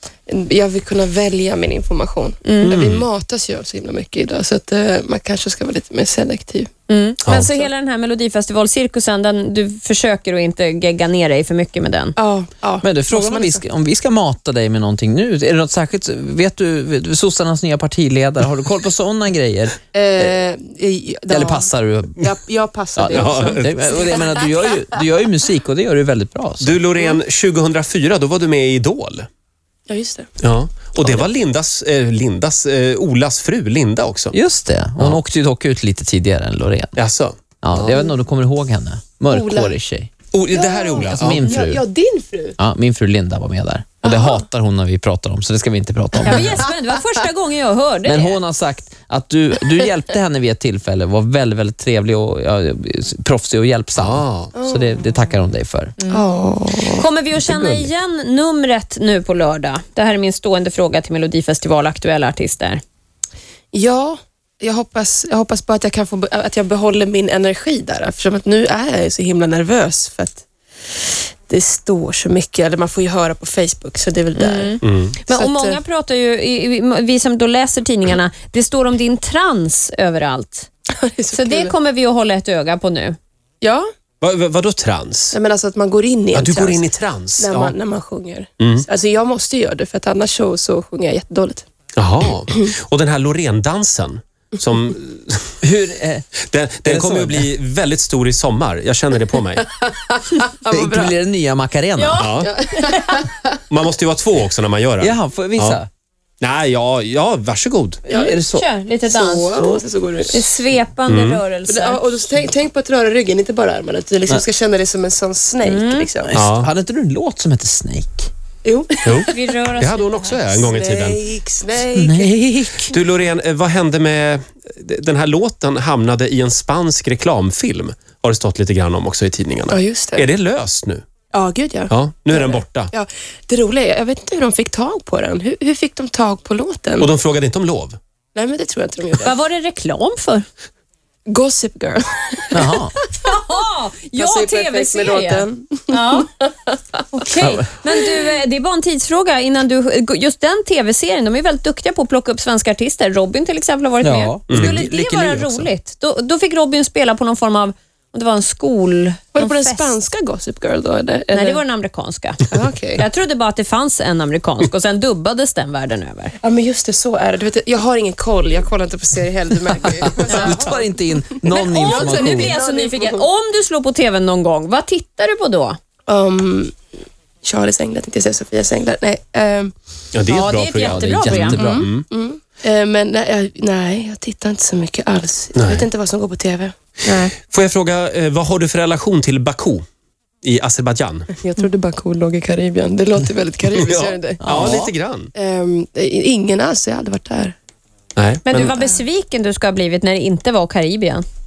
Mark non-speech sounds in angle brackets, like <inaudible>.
Jag vill kunna välja min information. Vi matas ju av så himla mycket idag, så att eh, man kanske ska vara lite mer selektiv. Mm. Men så hela den här Melodifestivalcirkusen, den, du försöker att inte gegga ner dig för mycket med den. Ja, ja. Men du, frågan Måste om man vi, också. ska, om vi ska mata dig med någonting nu, är det något särskilt? Vet du, vet du sossarnas nya partiledare, har du koll på sådana grejer? Eh, i- ja. Eller passar du? Jag, jag passar det ja. också. Det, och det, jag menar, du, gör ju, du gör ju musik och det gör du väldigt bra. Så. Du Loreen, 2004 då var du med i Idol. Ja, just det. Ja. Och det var Lindas, eh, Lindas eh, Olas fru, Linda också. Just det, hon åkte ju dock ut lite tidigare än Loreen. Jaså? Ja, jag vet inte om du kommer ihåg henne? Mörkhårig tjej. O, Det här är Ola. Alltså ja. min Ja, fru. ja, din fru. Ja, min fru Linda var med där. Och det hatar hon när vi pratar om, så det ska vi inte prata om. Jag var jättespänd. Det var första gången jag hörde Men det. hon har sagt att du, du hjälpte henne vid ett tillfälle, var väldigt, väldigt trevlig och ja, proffsig och hjälpsam. Ah. Så det, det tackar hon dig för. Kommer vi att känna igen numret nu på lördag? Det här är min stående fråga till Melodifestival aktuella artister. Ja, jag hoppas, jag hoppas bara att jag, kan få, att jag behåller min energi där eftersom att nu är jag ju så himla nervös för att det står så mycket, eller man får ju höra på Facebook så det är väl där. <laughs> Men, Så och att, eh, många pratar ju, i- i- vi som då läser tidningarna, det står om din trans överallt. är Så det kul. kommer vi att hålla ett öga på nu. Ja, Va, va, vadå trans? nej, men alltså att man går in i en Ja, du går trans in i trans? när, Ja. Mm. man, när man sjunger. Alltså jag måste ju göra det för att annars så, så sjunger jag jättedåligt. Jaha. Och den här Loreen-dansen som... Hur, eh, Den, det den kommer så? att bli väldigt stor i sommar. Jag känner det på mig. blir det nya Macarena? Ja. Man måste ju vara två också när man gör det. Jaha, får jag visa? Nej, ja, ja, varsågod. Ja. Är det så? Kör lite dans. Så, så, så går det. Det är svepande Mm. Ja, rörelser. och då, tänk, tänk på att röra ryggen, inte bara armarna. Att du liksom ska känna dig som en sån snake. Liksom. Ja. Hade inte du en låt som hette Snake? Jo. Jo. Vi rör oss. Det hade hon också en gång i tiden. Snake, snake. Snake. Du Loreen, eh, vad hände med... Den här låten hamnade i en spansk reklamfilm. Har det stått lite grann om också i tidningarna. Ja, just det. Är det löst nu? Ja, gud ja. Ja, nu är den borta. Ja, det roliga är, jag vet inte hur de fick tag på den. Hur, hur fick de tag på låten? Och de frågade inte om lov. Nej, men det tror jag inte de gjorde. Vad var det reklam för? Gossip Girl. Jaha. Jaha, ja, Passar ju perfekt med tv-serien. låten. <laughs> Ja. Okej, men du, eh, det är bara en tidsfråga innan du... Just den tv-serien, de är väldigt duktiga på att plocka upp svenska artister. Robin till exempel har varit Ja, med. Skulle mm. det Lykke- Lykke vara Li också. roligt? Då, då fick Robin spela på någon form av, om det var en skol... Var det någon på den fest. spanska Gossip Girl då? Eller? Nej, det var den amerikanska. Ah, Okej. Jag trodde bara att det fanns en amerikansk och sen dubbades den världen över. Ja, men just det, så är det. Du vet, jag har ingen koll. Jag kollar inte på serier heller, du märker <laughs> ju. Du tar inte in någon Om, information. nu blir jag så nyfiken. Om du slår på tvn någon gång, vad tittar du på då? Um, Charlies änglar tänkte jag säga, Sofias änglar. Nej, ehm, Ja, det är Mm. ett Ja, bra det är ett program. Det Bra är program. Mm. jättebra. eh, men nej jag, nej, jag tittar inte så mycket alls. Jag Nej. vet inte vad som går på TV. Nej. Får jag fråga, eh, vad har du för relation till Baku i Azerbajdzjan? Jag trodde bara kor låg i Karibien. Det låter väldigt karibiskt, gör det inte? ja, lite grann. Ehm, ingen alls, jag har aldrig varit där. Nej, Men, men du, vad besviken du ska ha blivit när det inte var Karibien.